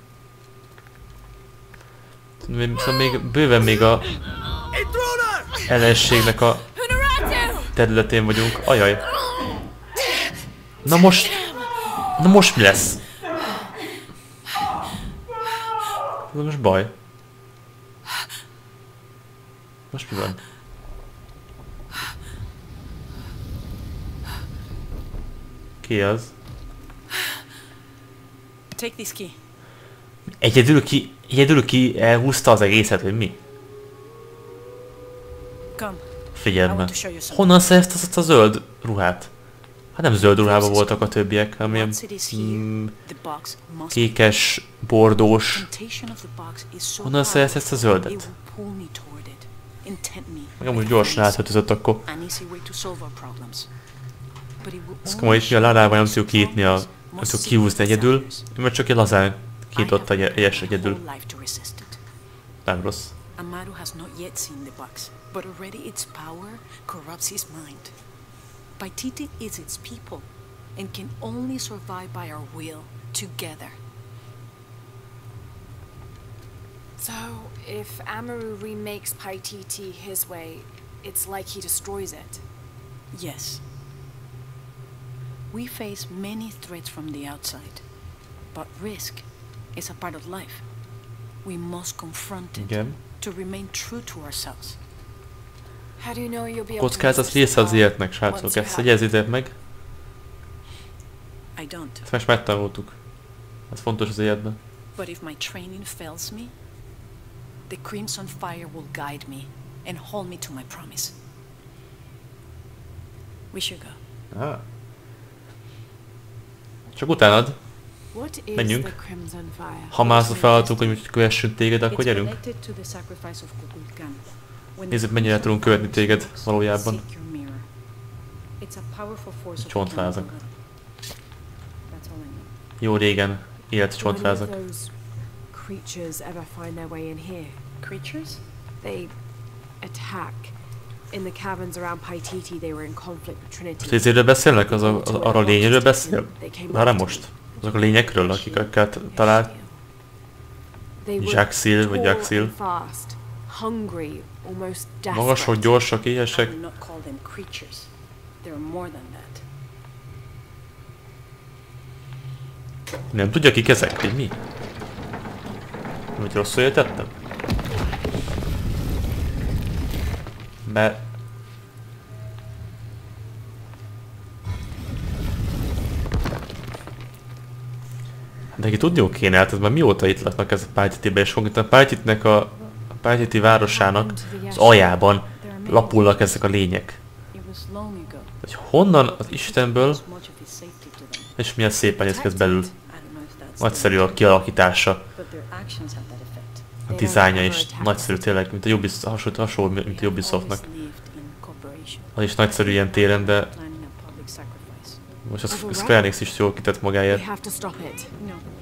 Szóval még bőven még a ellenségnek a területén vagyunk. Ajaj. Na most... Na most mi lesz? Ez most baj. Most mi van? Ki az? Take this key. Egyedül ki, egyedül ki elhúzta az egészet, hogy mi? Come. Figyeld meg. Honnan szerezte azt a zöld ruhát? Hát nem zöld ruhában voltak a többiek, hanem mm, kékes, bordós. Honnan szerezte ezt a zöldet? Meg amúgy gyorsan átöltözött akkor. Azt komoly, hogy a ládában nem tudjuk kiítni a... Nem tudjuk kihúzni egyedül, mert csak egy lazán kiított a egyes egyedül. Nem rossz. Amaru has not yet seen the box, but already its power corrupts his mind. Paititi is its people, and can only survive by our will, together. So, if Amaru remakes Paititi his way, it's like he destroys it. Yes. We face many threats from the outside, but risk is a part of life. We must confront it Igen. to remain true to ourselves. How do you know you'll be able to Kockázat resist része the az power életnek, srácok. once you Ezt have jegyezzétek meg. I don't. Ezt most megtanultuk. Ez fontos az életben. But if my training fails me, the Crimson Fire will guide me and hold me to my promise. We should go. Ah. Csak utánad. Menjünk. Ha már az a feladatunk, hogy kövessünk téged, akkor gyerünk. Nézzük, mennyire tudunk követni téged valójában. Csontvázak. Jó régen élt csontvázak. creatures ever find their way in here? Creatures? They attack. In the caverns around Paititi, they were in conflict with Trinity. Most izéről beszélnek? Az, a, az arra a lényről beszél? Már nem most. Azok a lényekről, akikkel talált. Jaxil, vagy Jaxil. and fast, hungry, almost Magasok, desperate. gyorsak, éhesek. would not call them creatures. They're more than that. Nem tudja kik ezek, hogy mi? Vagy rosszul értettem? Mert... De ki tudniuk kéne, hát ez már mióta itt laknak ez a Pálytitibe, és konkrétan Pálytitnek a, a Pálytiti városának az aljában lapulnak ezek a lények. Hogy honnan az Istenből, és milyen szépen néz ez belül. Nagyszerű a kialakítása. A dizájnja is nagyszerű tényleg, mint a Ubisoft, hasonló, hasonló mint a Ubisoftnak. Az is nagyszerű ilyen téren, de Most a Square Enix is jól kitett magáért.